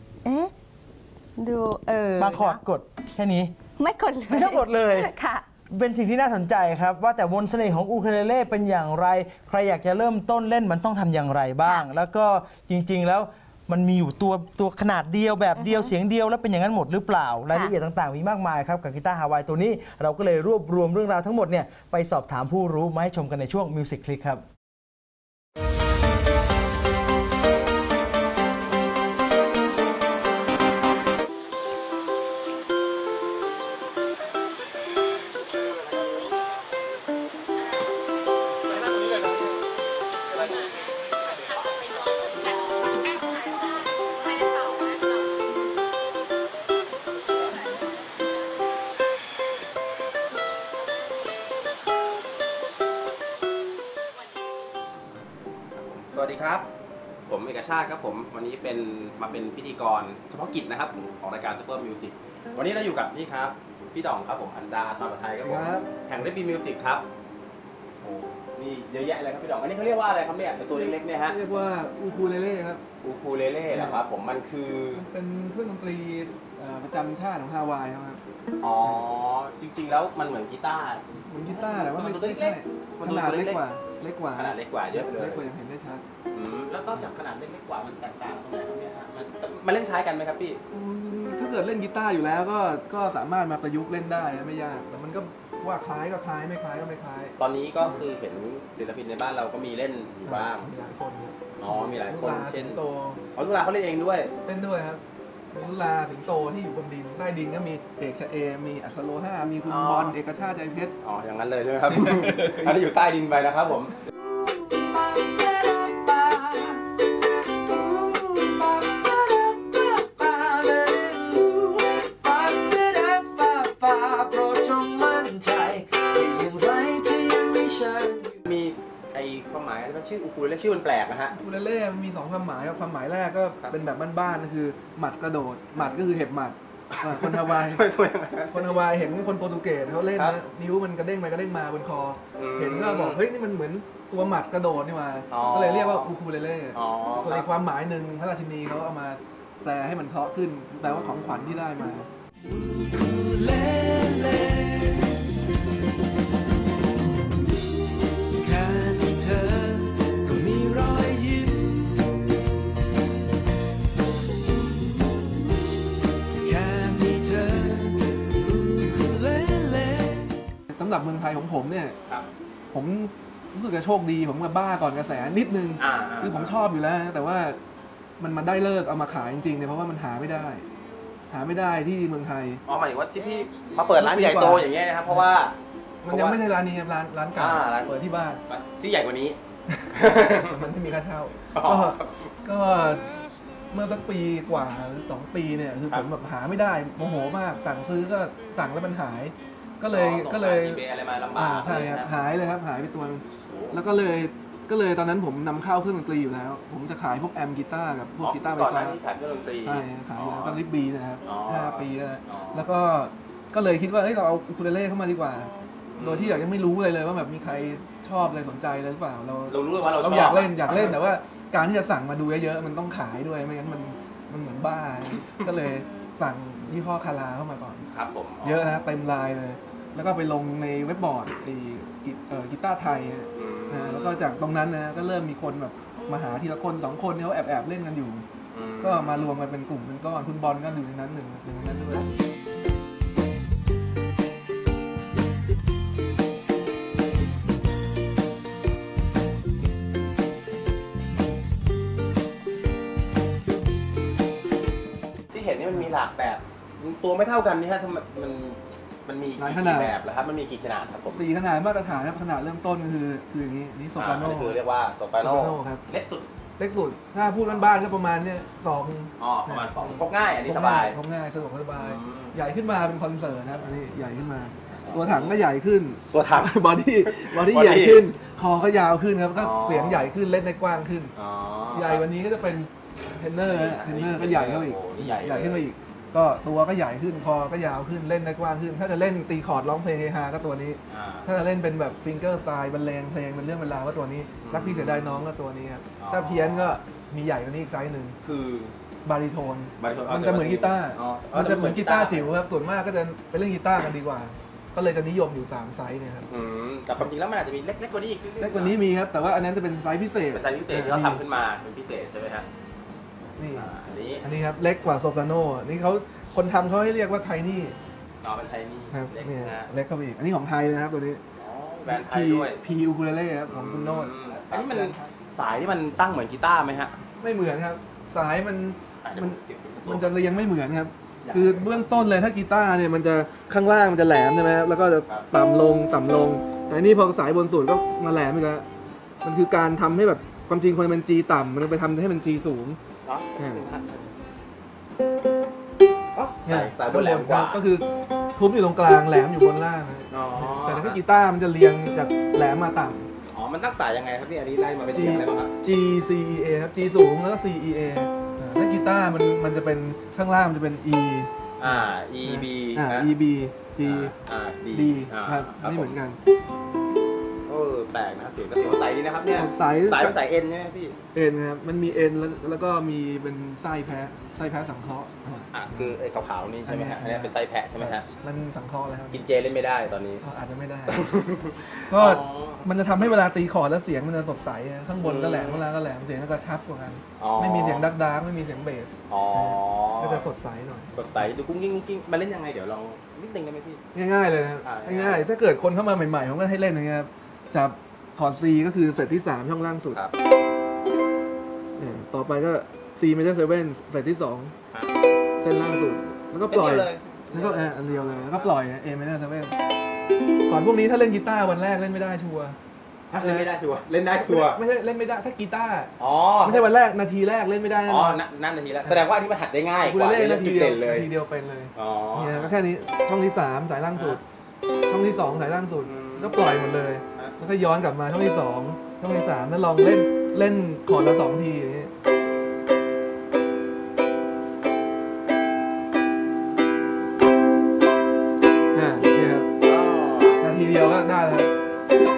เอ๊ะ ดู เออบางคอร์ดนะกดแค่นี้ไม่กดเลยไม่ต้องกดเลย ค่ะ เป็นสิ่งที่น่าสนใจครับ ว่าแต่มนต์เสน่ห์ของอูคูเลเล่เป็นอย่างไร ใครอยากจะเริ่มต้นเล่นมันต้องทำอย่างไรบ้าง แล้วก็จริงๆแล้วมันมีอยู่ตัวตัวขนาดเดียวแบบเดียวเสียงเดียวแล้วเป็นอย่างนั้นหมดหรือเปล่ารายละเอียดต่างๆ มีมากมายครับกับกีตาร์ฮาวายตัวนี้เราก็เลยรวบรวมเรื่องราวทั้งหมดเนี่ยไปสอบถามผู้รู้มาให้ชมกันในช่วงมิวสิกคลิกครับ วัสดีครับ ผมเอกชาติครับผม วันนี้เป็นมาเป็นพิธีกรเฉพาะกิจนะครับของรายการ Super Music วันนี้เราอยู่กับนี่ครับ พี่ดองครับผมอันดาทอนไทยครับผมครับ แห่งเรบีมิวสิกครับโอ้นี่เยอะแยะเลยครับพี่ดองอันนี้เขาเรียกว่าอะไรครับเนี่ยเป็นตัวเล็กๆเนี่ยฮะเรียกว่าอูคูเลเล่ครับอูคูเลเล่เหรอครับผมมันคือ เป็นเครื่องดนตรีเอ่อประจำชาติของฮาวายครับอ๋อจริง ๆ แล้วมันเหมือนกีตาร์ เหมือนกีตาร์แต่ว่ามันไม่ตัวเล็กๆใช่มันขตัวนาดเล็เล็กกๆกว่า เล็กกว่าขนาดเล็กกว่าเยอะเลยเล็กกว่าอย่างเห็นได้ชัดอืมแล้วนอกจากขนาดเล็กๆกว่ามันแตกต่างตรงไหนครับเนี่ยฮะมันมันเล่นคล้ายกันไหมครับพี่ อืมถ้าเกิดเล่นกีตาร์อยู่แล้วก็ก็สามารถมาประยุกต์เล่นได้นะไม่ยากแต่มันก็ว่าคล้ายก็คล้ายไม่คล้ายก็ไม่คล้ายตอนนี้ก็คือเห็นศิลปินในบ้านเราก็มีเล่นอยู่บ้าง มีหลายคนอ๋อมีหลายคนลูกลเช่นสิงโตอ๋อทุกรายเขาเล่นเองด้วย เล่นด้วยครับมี ลุลาสิงโตที่อยู่บนดินใต้ดินก็มีเอกชะเอมมีอัศโลห้ามีคุณอ๋อบอลเอกชาติใจเพชร อ๋อ อย่างนั้นเลยใช่ไหมครับ อันนี้อยู่ใต้ดินไปนะครับผมมี ชื่ออูคูเลเล่ชื่อมันแปลกนะฮะอูคูเลเล่มันมีสองความหมายครับความหมายแรกก็ครับเป็นแบบบ้านๆก็คือหมัดกระโดด หมัดก็คือเห็บหมัดอ่าคนฮาวาย ทำไมตัวอย่างนั้น คนฮาวายเห็นคนโปรตุเกสเขาเล่นครับนะนิ้วมันกระเด้งไปกระเด้งมาบนคออมเห็นก็บอกเฮ้ยนี่มันเหมือนตัวหมัดกระโดดนี่มาอ๋อก็เลยเรียกว่าอูคูเลเล่อ๋อส่วนคในรับความหมายหนึ่งพระราชินีเขาเอามาแปลให้มันเพราะขึ้นแปลว่าของขวัญที่ได้มาแำหรับเมืองไทยของผมเนี่ย ครับ ผมรู้สึกจะโชคดี ผมมาบ้าก่อนกระแสนิดนึง อ่าคือผมชอบอยู่แล้ว แต่ว่ามันมันได้เลิกเอามาขายจริงๆเนี่ยเพราะว่ามันหาไม่ได้ หาไม่ได้ที่เมืองไทย อ๋อหมายถึงว่าที่พี่มาเปิดร้านใหญ่โตอย่างเงี้ยนะครับ เพราะว่า มันยังไม่ใช่ร้านนี้ครับร้านร้านเก่าอ่าร้าน เปิดที่บ้าน ที่ใหญ่กว่านี้ มันไม่มีค่าเช่าอ๋อก็ก็เมื่อสักปีกว่าหรือสองปีเนี่ยคือครัผบ มแบบหาไม่ได้โมโหมากสั่งซื้อก็สั่งแล้วมันหาย ก็เลยอ๋อส่งก็เลยผ่าน eBay อะไรมาลำบาอ่ากใช่ครับนะหายเลยครับหายไปตัวนึงแล้วก็เลยก็เลยตอนนั้นผมนำเข้าเครื่องดนตรีอยู่แล้ว ผมจะขายพวกแอมกีตาร์กับพวกกีตาร์ไฟก่อนหฟ้าน้า นี้ขายเครื่องดนตรี ใช่ขายอยู่แล้วก็ริบบีนะครับอ๋อห้าปีแล้วนะอ๋อแล้วก็ก็เลยคิดว่าเฮ้ยเราเอาอูคูเลเล่เข้ามาดีกว่าอืมโดยที่อยากยังไม่รู้เลยเลยว่าแบบมีใครชอบอะไรสนใจเลยหรือเปล่าเราเรารู้ว่าเราชเราอบอยากเล่นอยากเล่นแต่ว่า การที่จะสั่งมาดูเยอะๆมันต้องขายด้วยไม่งั้นมันมันเหมือนบ้า ก็เลย สั่งยี่ห้อคาราเข้ามาก่อน ครับผมเยอะนะเต็มไลน์เลย แล้วก็ไปลงในเว็บบอร์ดไอ้กีเอ่อกีตาร์ไทยอะอืมนะแล้วก็จากตรงนั้นนะก็เริ่มมีคนแบบมาหาทีละคนสองคนเขาแอบแอบๆเล่นกันอยู่ อืม ก็มารวมกันเป็นกลุ่มเป็นก้อนคุณบอลก็อยู่ในนั้นหนึ่งหนึ่งในนั้นด้วย มันมีหลากแบบ ตัวไม่เท่ากันนี่ฮะทำไมมันมันมีหลายกี่ขนาดแบบเหรอครับ มันมีกี่ขนาดครับผมสี่ขนาดมาตรฐานครับขนาดเริ่มต้นก็คือคืออย่างนี้นี่โซอ่าปราโน อันนี้คือเรียกว่าโซปราโน soprano ครับ เล็กสุดเล็กสุดถ้าพูดบ้านๆก็ประมาณเนี่ยสอง อ๋อประมาณสองพกง่ายอันนี้สบาย พกง่ายสะดวกสบาย อืม ใหญ่ขึ้นมาเป็นคอนเสิร์ตครับ อันนี้ใหญ่ขึ้นมา ตัวถังก็ใหญ่ขึ้น ตัวถัง บอดี้บอดี้ body ใหญ่ขึ้น คอก็ยาวขึ้นครับ ก็อ๋อ เสียงใหญ่ขึ้น เล่นได้กว้างขึ้น อ๋อใหญ่กวันนี้ก็จะเป็น เทนเนอร์ฮะเทนเนอร์ก็ใหญ่เข้าไปอีก โอ้โหนี่ใหญ่เลยใหญ่ขึ้นมาอีก ก็ตัวก็ใหญ่ขึ้น คอก็ยาวขึ้น เล่นได้กว้างขึ้น ถ้าจะเล่นตีคอร์ดร้องเพลงเฮฮาก็ตัวนี้ อ่า ถ้าจะเล่นเป็นแบบฟิงเกอร์สไตล์บรรเลงเพลงเป็นเรื่องเป็นราวก็ตัวนี้ รักพี่เสียดายน้องก็ตัวนี้ครับ อ๋อ ถ้าเพี้ยนก็มีใหญ่กว่านี้อีกไซส์หนึ่ง คือบาริโทนบาริโทนมันจะเหมือนกีตาร์อ๋อมันจะเหมือนกีตาร์จิ๋วครับ ส่วนมากก็จะไปเล่นกีตาร์กันดีกว่า ก็เลยจะนิยมอยู่3ไซส์เนี่ยครับ อืมแต่ความจริงแล้วมันอาจจะมีเล็กๆกว่านี้อีกเล็กกว่านี้มีครับ แต่ว่าอันนั้นจะเป็นไซส์พิเศษเป็นไซส์พิเศษที่เขาทำขึ้นมาเป็นพิเศษใช่ไหมฮะ นี่อ่าอันนี้อันนี้ครับเล็กกว่าโซปราโนนี่เขาคนทำเขาให้เรียกว่าไทนี่อ๋อเป็นไทนี่ครับเล็กเนี่ยนะฮะเล็กเข้าไปอีกอันนี้ของไทยเลยนะครับตัวนี้อ๋อแบรนด์ไทยพีด้วยพีอูคูเลเล่ครับของคุณโนดอืมอันนี้มันสายที่มันตั้งเหมือนกีตาร์ไหมฮะไม่เหมือนครับ สายมันอาจจะมันเก็บเป็นสโตมันจะเรียงไม่เหมือนครับ อยากคือเบื้องต้นเลยถ้ากีตาร์เนี่ยมันจะข้างล่างมันจะแหลมใช่ไหมครับแล้วก็จะครับ ต่ำลงต่ำลง แต่นี่พอสายบนสุดก็มาแหลมอีกแล้วมันคือการทำให้แบบความจริงควรจะเป็น G ต่ำมันไปทำให้มัน G สูง เนาะอืมอ๋อสายสายบนแหลมกว่าก็คือทุบอยู่ตรงกลางแหลมอยู่บนล่างนะอ๋อแต่ถ้ากีตาร์มันจะเรียงจากแหลมมาต่อ๋อมันตั้งสายยังไงครับพี่อันนี้ได้มาเป็นำ G เสียงอะไรบ้างครับ G C E A ครับ G สูงแล้วก็ C E A อ่าถ้ากีตาร์มันมันจะเป็นข้างล่างมันจะเป็น E อ่า E B อ่าฮะ E B G อ่า D D อ่าครับครับไม่เหมือนกันเออแปลกนะเสียงกระสุนใสดีนะครับเนี่ยสายสายเป็นสายเอ็นใช่ไหมพี่เอ็นครับ มันมีเอ็นแล้วแล้วก็มีเป็นไส้แพะไส้แพะสังเคราะห์อะคือไอ้ขาวๆนี่ใช่ไหมฮะอัอันนนี้นี้เป็นไส้แพะใช่ไหมฮะมันสังเคราะห์แล้วครับกินเจเล่นไม่ได้ตอนนี้ก็อาจจะไม่ได้ ก็มันจะทำให้เวลาตีคอร์ดแล้วเสียงมันจะสดใสอะข้างบนก็แหลมข้างล่างก็แหลมเสียงก็จะชัดกว่ากัน อ๋อ ไม่มีเสียงดักดักไม่มีเสียงเบสอ๋อก็จะสดใสหน่อยสดใสดูกุ้งกิ้งกุ้งกิ้งมาเล่นยังไงเดี๋ยวลองนิดนึงได้ไหมพี่ ง่ายๆเลยนะครับอ่าง่ายๆถ้าเกิดคนเข้ามาใหม่ๆผมก็ให้เล่นอย่างเงี้ยครับ จับคอร์ด C ก็คือเฟรตที่ 3 ช่องล่างสุดครับ เนี่ยต่อไปก็ C major 7เฟรตที่ ครับ 2 เส้นล่างสุด แล้วก็ปล่อยเดีวเลยแล้วก็เอออันเดียวเลย แล้วก็ปล่อย A major 7ก่อนพวกนี้ถ้าเล่นกีตาร์วันแรกเล่นไม่ได้ชัวร์อะเล่นไม่ได้ชัวร์เล่นได้ชัวร์ไม่ใช่เล่นไม่ได้ถ้ากีตาร์อ๋อไม่ใช่วันแรกนาทีแรกเล่นไม่ได้แน่อ๋อนอนนั่นนั่นนาทีแล้วแสดงว่าอันนี้มันหัดได้ง่ายกูกว่าเล่นเรื่นาองทีจุดเดียวเด่นเลย นาทีเดียวเป็นเลยอ๋อ เนี่ยก็แค่นี้ช่องที่ 3 สายล่างสุด ช่องที่ 2 สายล่างสุดอืม ก็ปล่อยหมดเลยฮะ แล้วก็ย้อนกลับมาช่องที่2ช่องที่3แล้วลองเล่นเล่นคอร์ดละสองทีอย่างนี้ย